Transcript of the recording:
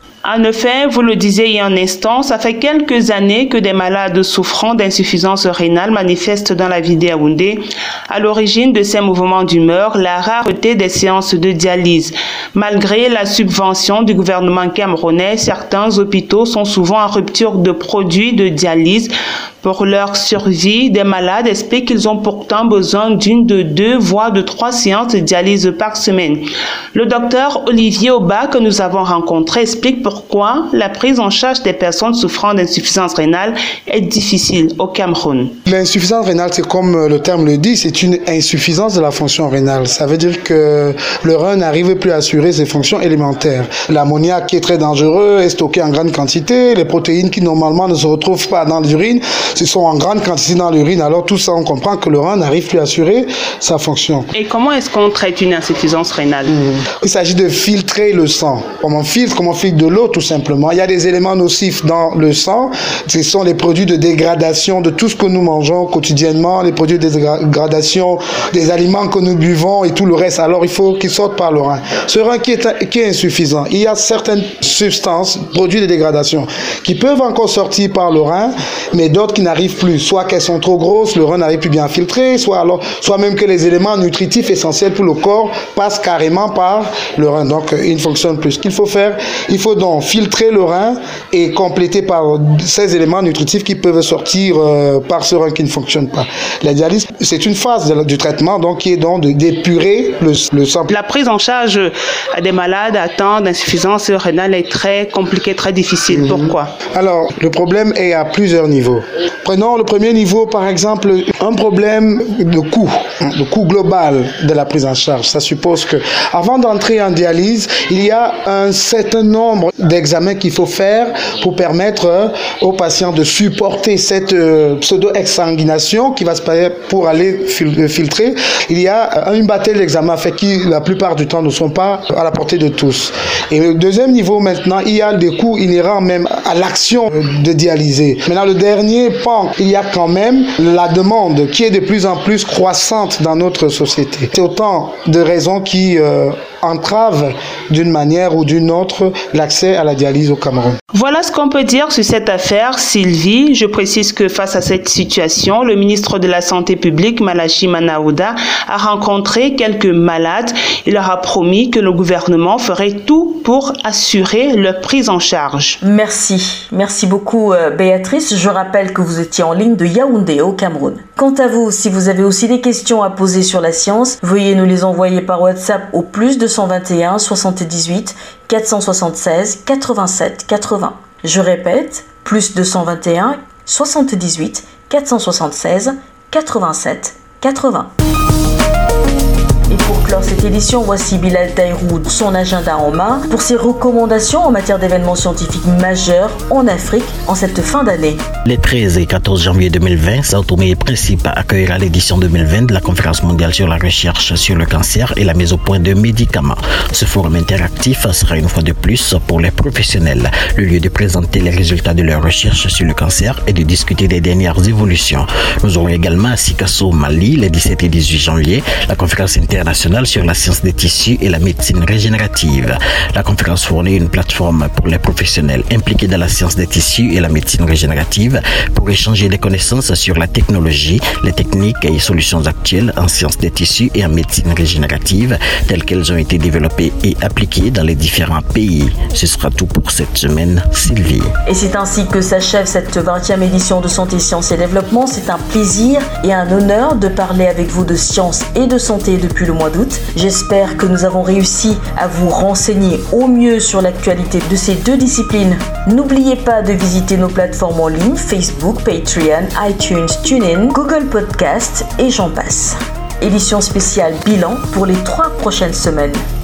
En effet, vous le disiez il y a un instant, ça fait quelques années que des malades souffrant d'insuffisance rénale manifestent dans la ville d'Yaoundé. À l'origine de ces mouvements d'humeur, la rareté des séances de dialyse. Malgré la subvention du gouvernement camerounais, certains hôpitaux sont souvent en rupture de produits de dialyse Pour leur survie, des malades expliquent qu'ils ont pourtant besoin d'une de deux voire de trois séances de dialyse par semaine. Le docteur Olivier Auba que nous avons rencontré explique pourquoi la prise en charge des personnes souffrant d'insuffisance rénale est difficile au Cameroun. L'insuffisance rénale, c'est comme le terme le dit, c'est une insuffisance de la fonction rénale. Ça veut dire que le rein n'arrive plus à assurer ses fonctions élémentaires. L'ammoniac qui est très dangereux est stocké en grande quantité. Les protéines qui normalement ne se retrouvent pas dans l'urine, ce sont en grande quantité dans l'urine. Alors tout ça, on comprend que le rein n'arrive plus à assurer sa fonction. Et comment est-ce qu'on traite une insuffisance rénale? Il s'agit de filtrer le sang. Comme on filtre, comme on filtre de l'eau tout simplement. Il y a des éléments nocifs dans le sang. Ce sont les produits de dégradation de tout ce que nous mangeons quotidiennement, les produits de dégradation des aliments que nous buvons et tout le reste. Alors il faut qu'ils sortent par le rein. Ce rein qui est, qui est insuffisant, il y a certaines substances, produits de dégradation, qui peuvent encore sortir par le rein, mais d'autres qui n'arrivent plus. Soit qu'elles sont trop grosses, le rein n'arrive plus bien à filtrer, soit, alors, soit même que les éléments nutritifs essentiels pour le corps passent carrément par le rein. Donc il ne fonctionne plus. Ce qu'il faut faire, il faut donc filtrer le rein et compléter par ces éléments nutritifs qui peuvent sortir euh, par ce rein qui ne fonctionne pas. La dialyse, c'est une phase du traitement donc qui est donc d'épurer le, le sang. La prise en charge des malades atteints d'insuffisance rénale est très compliquée, très difficile. Pourquoi? Alors, le problème est à plusieurs niveaux. Prenons le premier niveau, par exemple, un problème de coût, le coût global de la prise en charge. Ça suppose que, avant d'entrer en dialyse, il y a un certain nombre d'examens qu'il faut faire pour permettre aux patients de supporter cette pseudo-exsanguination qui va se passer pour aller filtrer. Il y a une bataille d'examens fait qui, la plupart du temps, ne sont pas à la portée de tous. Et le deuxième niveau, maintenant, il y a des coûts inhérents même à l'action de dialyser. Maintenant, le dernier il y a quand même la demande qui est de plus en plus croissante dans notre société. C'est autant de raisons qui euh, entravent d'une manière ou d'une autre l'accès à la dialyse au Cameroun. Voilà ce qu'on peut dire sur cette affaire, Sylvie. Je précise que face à cette situation, le ministre de la Santé publique, Malachi Manaouda, a rencontré quelques malades. Il leur a promis que le gouvernement ferait tout pour assurer leur prise en charge. Merci. Merci beaucoup, Béatrice. Je rappelle que vous étiez en ligne de Yaoundé au Cameroun. Quant à vous, si vous avez aussi des questions à poser sur la science, veuillez nous les envoyer par WhatsApp au plus 221 78 476 87 80. Je répète, plus 221 78 476 87 80. Pour clore cette édition, voici Bilal Taïroud, son agenda en main, pour ses recommandations en matière d'événements scientifiques majeurs en Afrique en cette fin d'année. Les 13 et 14 janvier 2020, Sao Tomé et Principe accueillera l'édition 2020 de la conférence mondiale sur la recherche sur le cancer et la mise au point de médicaments. Ce forum interactif sera une fois de plus pour les professionnels, le lieu de présenter les résultats de leurs recherches sur le cancer et de discuter des dernières évolutions. Nous aurons également à Sikasso, Mali, les 17 et 18 janvier, la conférence internationale sur la science des tissus et la médecine régénérative. La conférence fournit une plateforme pour les professionnels impliqués dans la science des tissus et la médecine régénérative pour échanger des connaissances sur la technologie, les techniques et solutions actuelles en sciences des tissus et en médecine régénérative telles qu'elles ont été développées et appliquées dans les différents pays. Ce sera tout pour cette semaine, Sylvie. Et c'est ainsi que s'achève cette 20e édition de Santé, Sciences et Développement. C'est un plaisir et un honneur de parler avec vous de science et de santé depuis le mois d'août. J'espère que nous avons réussi à vous renseigner au mieux sur l'actualité de ces deux disciplines. N'oubliez pas de visiter nos plateformes en ligne Facebook, Patreon, iTunes, TuneIn, Google Podcast et j'en passe. Édition spéciale bilan pour les trois prochaines semaines.